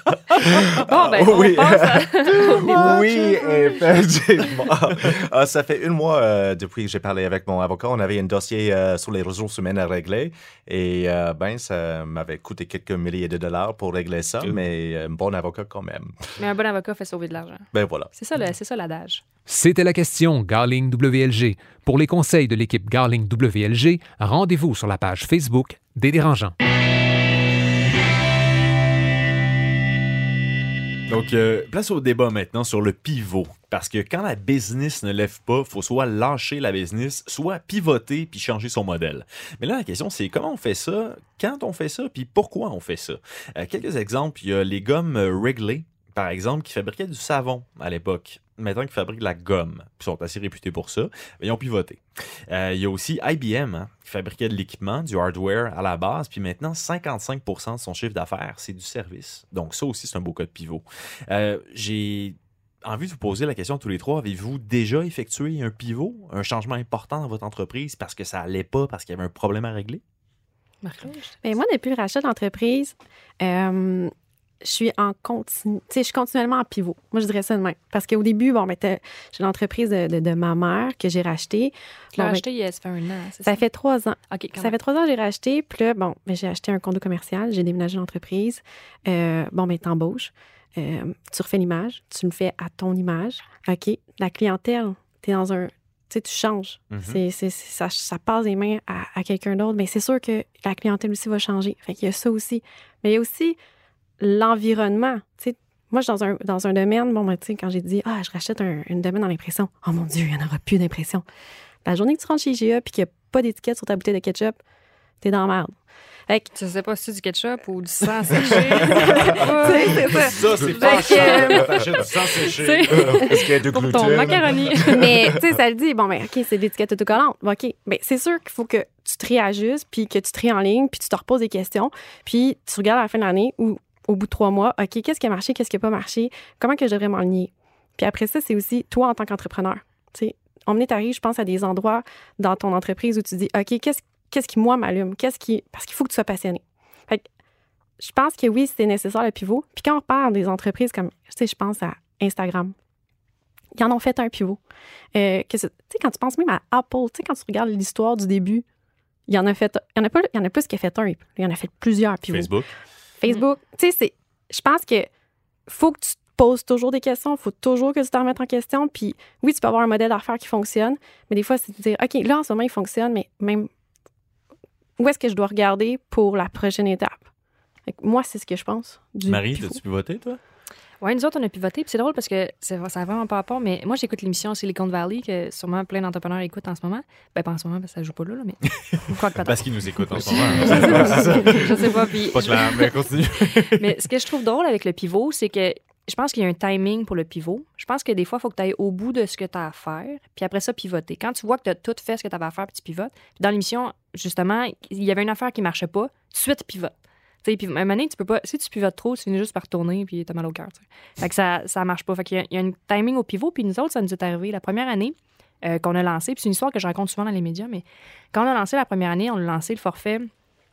Bon, ben, on Oui. à-. Oui, effectivement. Ah, ça fait un mois euh, depuis que j'ai parlé avec mon avocat. On avait un dossier euh, sur les ressources humaines à régler. Et euh, ben, ça m'avait coûté quelques milliers de dollars pour régler ça, mais un bon avocat quand même. Mais un bon avocat fait sauver de l'argent. Ben voilà. C'est ça, c'est ça l'adage. C'était la question Garling WLG. Pour les conseils de l'équipe Garling WLG, rendez-vous sur la page Facebook des dérangeants. Donc, euh, place au débat maintenant sur le pivot. Parce que quand la business ne lève pas, faut soit lâcher la business, soit pivoter puis changer son modèle. Mais là, la question, c'est comment on fait ça, quand on fait ça, puis pourquoi on fait ça? Euh, quelques exemples, il y a les gommes euh, Wrigley, par exemple, qui fabriquaient du savon à l'époque. Maintenant, qui fabriquent de la gomme. Ils sont assez réputés pour ça. Mais ils ont pivoté. Euh, il y a aussi IBM, hein, qui fabriquait de l'équipement, du hardware à la base. Puis maintenant, 55% de son chiffre d'affaires, c'est du service. Donc, ça aussi, c'est un beau cas de pivot. Euh, J'ai envie de vous poser la question à tous les trois. Avez-vous déjà effectué un pivot, un changement important dans votre entreprise parce que ça allait pas, parce qu'il y avait un problème à régler? Marc-Claude? Ben moi, depuis le rachat d'entreprise, euh, je suis en continu, tu sais, je suis continuellement en pivot. Moi, je dirais ça de même. Parce qu'au début, bon, ben, j'ai l'entreprise de, de- de ma mère que j'ai rachetée. Tu l'as Bon, ben, acheté il y a ça fait un an, ça? Ça? fait trois ans. OK, quand Ça même. fait trois ans que j'ai racheté. Puis là, bon, ben, j'ai acheté un condo commercial, j'ai déménagé l'entreprise. Euh, bon, ben, t'embauches. Euh, tu refais l'image, tu le fais à ton image. OK. La clientèle, t'es dans un. Tu sais, tu changes. C'est, c'est- c'est- ça, ça passe des mains à, à quelqu'un d'autre. Mais c'est sûr que la clientèle aussi va changer. Fait qu'il y a ça aussi. Mais il y a aussi l'environnement. Tu sais, moi, je suis dans un, dans un domaine, bon, ben, tu sais, quand j'ai dit, ah, je rachète un, un domaine dans l'impression. Oh mon Dieu, il n'y en aura plus d'impression. La journée que tu rentres chez IGA puis qu'il n'y a pas d'étiquette sur ta bouteille de ketchup, t'es dans la merde. Fait que, Tu sais pas si c'est du ketchup ou du sang séché. c'est ça. Ça, c'est Fait que- T'achètes du sang séché. Est-ce qu'il y a du Pour gluten? ton macaroni. mais tu sais, ça le dit, bon, ben, OK, c'est de l'étiquette autocollante. Bon, OK. Ben, c'est sûr qu'il faut que tu te réajustes, puis que tu te réenlignes, puis tu te reposes des questions, puis tu regardes à la fin de l'année ou au bout de trois mois, OK, qu'est-ce qui a marché, qu'est-ce qui n'a pas marché, comment que je devrais m'enligner. Puis après ça, c'est aussi toi en tant qu'entrepreneur. On est arrivé, je pense, à des endroits dans ton entreprise où tu dis, OK, qu'est-ce qu'est-ce qui, moi, m'allume? Qu'est-ce qui. Parce qu'il faut que tu sois passionné. Fait que je pense que oui, c'est nécessaire le pivot. Puis quand on parle des entreprises comme, tu sais, je pense à Instagram, ils en ont fait un pivot. Euh, tu sais, quand tu penses même à Apple, tu sais, quand tu regardes l'histoire du début, il y en a fait, il y en a pas, il y en a plus qui a fait un, il y en a fait plusieurs pivots. Facebook. Facebook, tu sais, c'est, je pense que faut que tu te poses toujours des questions, faut toujours que tu t'en remettes en question. Puis oui, tu peux avoir un modèle d'affaires qui fonctionne, mais des fois, c'est de dire, OK, là, en ce moment, il fonctionne, mais même où est-ce que je dois regarder pour la prochaine étape? Fait que moi, c'est ce que je pense. Marie, pivot. t'as-tu pivoté, toi? Oui, nous autres, on a pivoté. Puis c'est drôle parce que ça n'a vraiment pas rapport, mais moi, j'écoute l'émission Silicon Valley que sûrement plein d'entrepreneurs écoutent en ce moment. Ben, pas en ce moment, parce que ça joue pas là, là mais. Quoi que. Parce qu'ils nous écoutent en ce Je moment. sais pas. Je sais pas. Puis Pas clair, mais continue. Mais ce que je trouve drôle avec le pivot, c'est que je pense qu'il y a un timing pour le pivot. Je pense que des fois, il faut que tu ailles au bout de ce que tu as à faire, puis après ça, pivoter. Quand tu vois que tu as tout fait ce que tu avais à faire, puis tu pivotes. Puis dans l'émission, justement, il y avait une affaire qui marchait pas, tout de suite, pivote. Sais, puis moment donné, tu peux pas. Si tu pivotes trop, tu finis juste par tourner, puis t'as mal au cœur. Fait que ça, ça marche pas. Fait qu'il y a, il y a un timing au pivot, puis nous autres, ça nous est arrivé la première année. euh, qu'on a lancé. Puis c'est une histoire que je raconte souvent dans les médias, mais quand on a lancé la première année, on a lancé le forfait